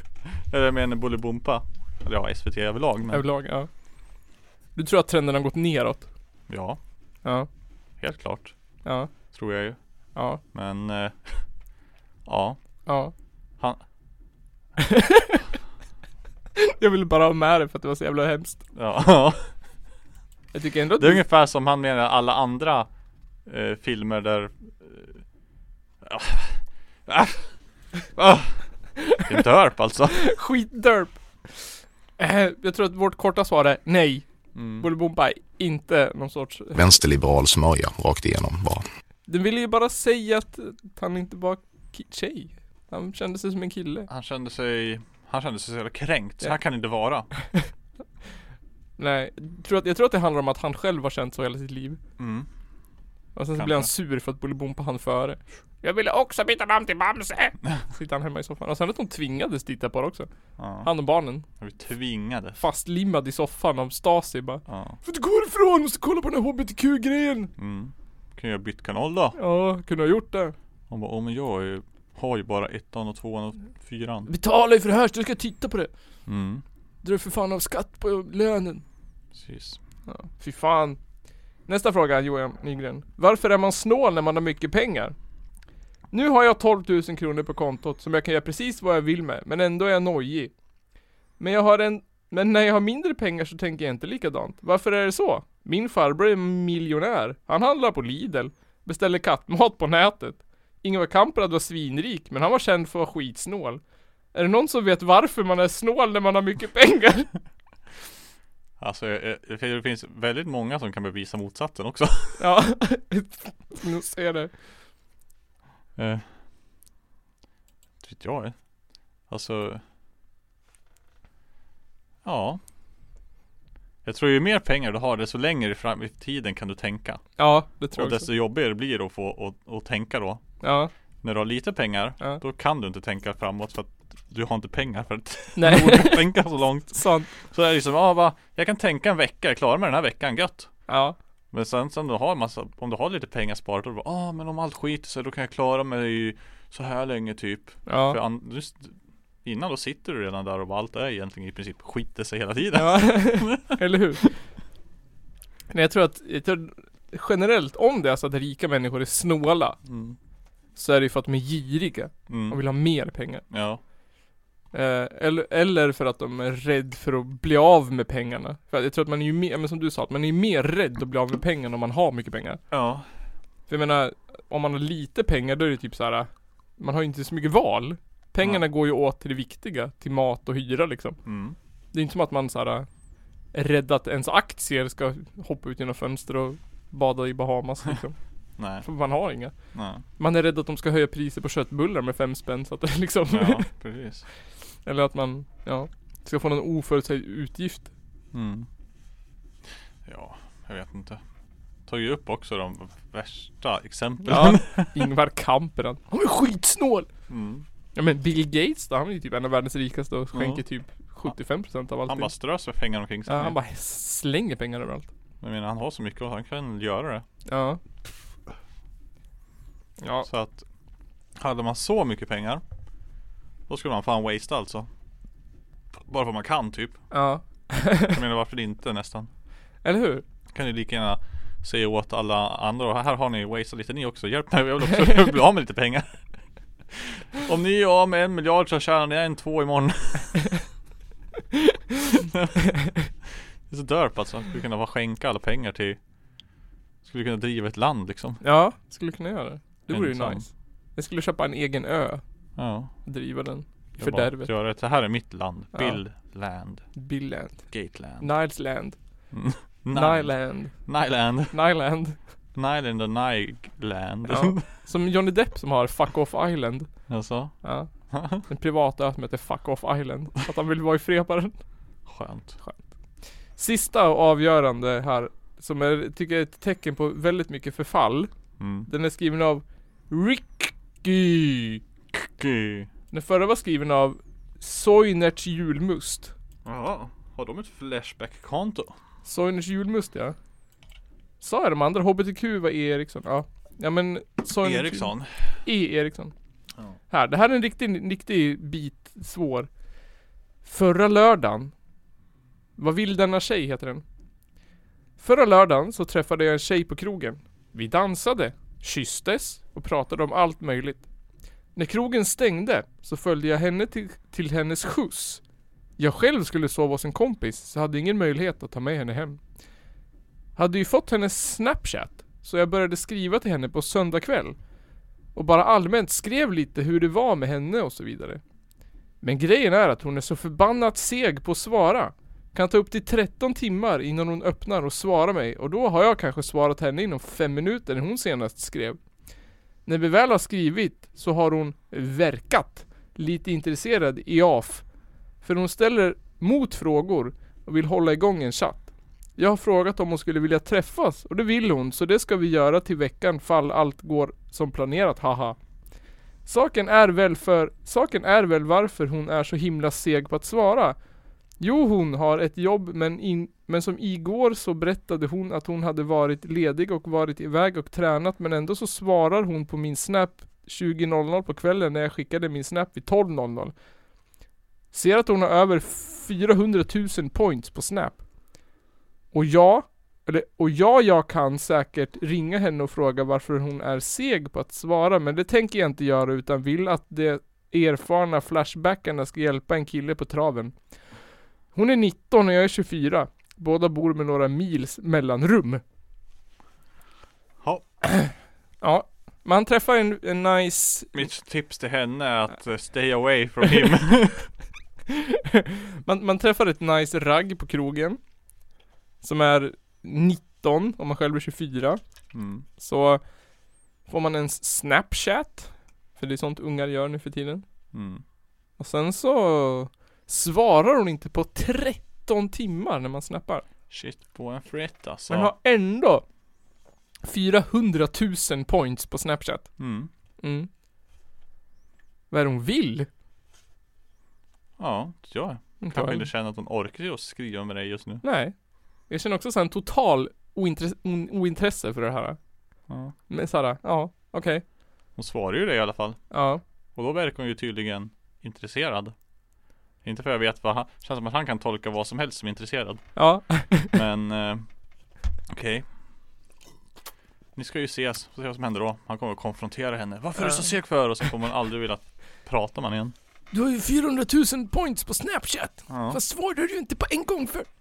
Eller jag menar Bolibompa. Eller ja, SVT överlag men. Överlag, ja. Du tror att trenden har gått neråt? Ja, Ja, helt klart. ja, Tror jag ju. ja, Men, eh, ja. ja. Han, Jag ville bara ha med det för att det var så jävla hemskt. ja. Jag tycker ändå att Det är ungefär som han menar alla andra eh, filmer där eh, ah, ah, Det är dörp alltså skitderp. Eh, jag tror att vårt korta svar är nej. mm. Bolibompa är inte någon sorts Vänsterliberal smörja rakt igenom bara. Den ville ju bara säga att han inte var ki- tjej. Han kände sig som en kille. Han kände sig Han kände sig så jävla kränkt, så Ja. här kan det inte vara Nej, jag tror, att, jag tror att det handlar om att han själv har känt så hela sitt liv. mm. Och sen så Kanske. blir han sur för att Bolibompa han före. Jag ville också byta namn till Bamse! Sitter han hemma i soffan. Och sen att hon tvingades titta på det också. ja. Han och barnen. Vi tvingade Fastlimmad i soffan av Stasi bara. ja. Får inte gå ifrån, måste kolla på den här HBTQ-grejen! mm. Kan jag byta kanal då? Ja, kunde ha gjort det. Han bara, åh men jag är ju, har ju bara ettan och tvåan och fyran Betala ju för det här så du ska titta på det. mm. Dra för fan av skatt på lönen. Precis Ja, fy fan. Nästa fråga Johan Nygren. Varför är man snål när man har mycket pengar? Nu har jag 12 000 kronor på kontot som jag kan göra precis vad jag vill med, men ändå är jag nojig. Men jag har en... Men när jag har mindre pengar så tänker jag inte likadant. Varför är det så? Min farbror är miljonär. Han handlar på Lidl. Beställer kattmat på nätet. Ingvar Kamprad var svinrik, men han var känd för att vara skitsnål. Är det någon som vet varför man är snål när man har mycket pengar? Alltså jag- jag- jag- det finns väldigt många som kan bevisa motsatsen också Ja, nu ser jag det. Eh, Inte vet jag. eh. Alltså. Ja. Jag tror ju mer pengar du har desto längre fram i tiden kan du tänka Ja, det tror Och jag också. desto jobbigare blir det att få och, och tänka då Ja, När du har lite pengar Ja. Då kan du inte tänka framåt för att Du har inte pengar för att Nej. du kan tänka så långt sant. Så är det ju som, ah, va, jag kan tänka en vecka, jag är klar med den här veckan, gött Ja, Men sen, sen du har en massa, om du har lite pengar sparat då bara, ah, men om allt skiter sig då kan jag klara mig i så här länge typ För ja. an, just, innan då sitter du redan där och bara, allt är egentligen i princip skiter sig hela tiden ja. Eller hur? Nej, jag tror att, jag tror generellt om det är så att rika människor är snåla mm. så är det ju för att de är giriga och Mm. vill ha mer pengar. Ja, Eh, eller, eller för att de är rädd för att bli av med pengarna. För att jag tror att man är ju mer, men som du sa, att man är ju mer rädd att bli av med pengarna om man har mycket pengar. ja, För jag menar, om man har lite pengar då är det typ så här. man har ju inte så mycket val. Pengarna går ju åt till det viktiga, till mat och hyra liksom. mm. Det är inte som att man så här äh, är rädd att ens aktier ska hoppa ut genom fönster och bada i Bahamas liksom. nej, För man har inga. nej, Man är rädd att de ska höja priset på köttbullar med fem spänn så att det liksom ja, precis Eller att man, ja Ska få någon oförutsedd utgift Mm. Ja, jag vet inte. Tog ju upp också de värsta exemplen. Ja Ingvar Kamprad Han är skitsnål! Mm. Ja men Bill Gates då, han är ju typ en av världens rikaste och skänker typ 75% av Han bara allting strös med pengar omkring sig. Ja han bara slänger pengar överallt Jag menar han har så mycket och han kan göra det. Ja Ja, Så att hade man så mycket pengar då skulle man fan waste alltså. Bara för att man kan typ. ja Jag menar varför inte nästan. Eller hur? Kan ju lika gärna säga åt alla andra och här har ni wasted lite ni också. Hjälp mig, jag vill också bli av med lite pengar. Om ni är av med en miljard så tjänar ni en två imorgon. Det är så dörp alltså. Skulle kunna vara skänka alla pengar till Skulle kunna driva ett land liksom. Ja, skulle kunna göra det. Det vore ju Ensam. nice. Jag skulle köpa en egen ö Ja. och driva den. det är bara att Fördärvet. Göra det. Det här är mitt land. Ja. Bill land. Billand. Gateland. Nilesland. Nyland. Nyland. Nyland. Nyland. Nyland och Nyland. Ja. Som Johnny Depp som har Fuck Off Island. alltså. Ja. En privat ö som heter Fuck Off Island. Att han vill vara i fred på den. Skönt. Sista och avgörande här. Som är, tycker jag är ett tecken på väldigt mycket förfall. Mm. Den är skriven av Ricky. Gud. Den förra var skriven av Soinerts julmust. Ja, har de ett Flashback-konto? Soiners julmust ja. Sa jag de andra? HBTQ var E Eriksson. Ja. Ja men Soiners jul- Eriksson. E Eriksson. Ja. Här, det här är en riktig, en riktig bit svår. Förra lördagen. Vad vill denna tjej heter den. Förra lördagen så träffade jag en tjej på krogen. Vi dansade, kysstes och pratade om allt möjligt. När krogen stängde så följde jag henne till, till hennes skjuts. Jag själv skulle sova hos en kompis så hade ingen möjlighet att ta med henne hem. Hade ju fått hennes snapchat så jag började skriva till henne på söndag kväll och bara allmänt skrev lite hur det var med henne och så vidare. Men grejen är att hon är så förbannat seg på att svara. Kan ta upp till 13 timmar innan hon öppnar och svarar mig och då har jag kanske svarat henne inom 5 minuter när hon senast skrev. När vi väl har skrivit så har hon verkat lite intresserad i AF. För hon ställer mot frågor och vill hålla igång en chatt. Jag har frågat om hon skulle vilja träffas och det vill hon så det ska vi göra till veckan fall allt går som planerat haha. Saken är väl för, saken är väl varför hon är så himla seg på att svara. Jo hon har ett jobb men, in, men som igår så berättade hon att hon hade varit ledig och varit iväg och tränat men ändå så svarar hon på min snap 20.00 på kvällen när jag skickade min snap vid 12.00. Ser att hon har över 400 000 points på snap. Och jag, eller, och ja, jag kan säkert ringa henne och fråga varför hon är seg på att svara, men det tänker jag inte göra utan vill att de erfarna flashbackarna ska hjälpa en kille på traven. Hon är 19 och jag är 24. Båda bor med några mils mellanrum. Ja. Ja, man träffar en, en nice... Mitt tips till henne är att eh, stay away from him. man, man träffar ett nice ragg på krogen. Som är 19, om man själv är 24. Mm. Så får man en snapchat. För det är sånt ungar gör nu för tiden. Mm. Och sen så svarar hon inte på 13 timmar när man snappar. Shit på en fritt alltså. Men har ändå 400 000 points på Snapchat. Mm. Mm. Vad är det hon vill? Ja, det gör jag. Inte Jag vad vill hon- känna att hon orkar ju skriva med dig just nu. Nej. Jag känner också så här en total ointresse, ointresse för det här. Ja. Men såhär, ja, okej. Hon svarar ju det i alla fall. Ja. Och då verkar hon ju tydligen intresserad. Inte för jag vet vad han, känns som att han kan tolka vad som helst som intresserad. Ja. Men eh, okej. Ni ska ju ses, får se vad som händer då. Han kommer att konfrontera henne. Varför är du så seg för? Och så kommer hon aldrig vilja prata med honom igen. Du har ju 400 000 points på Snapchat! Fast svarade du inte på en gång för...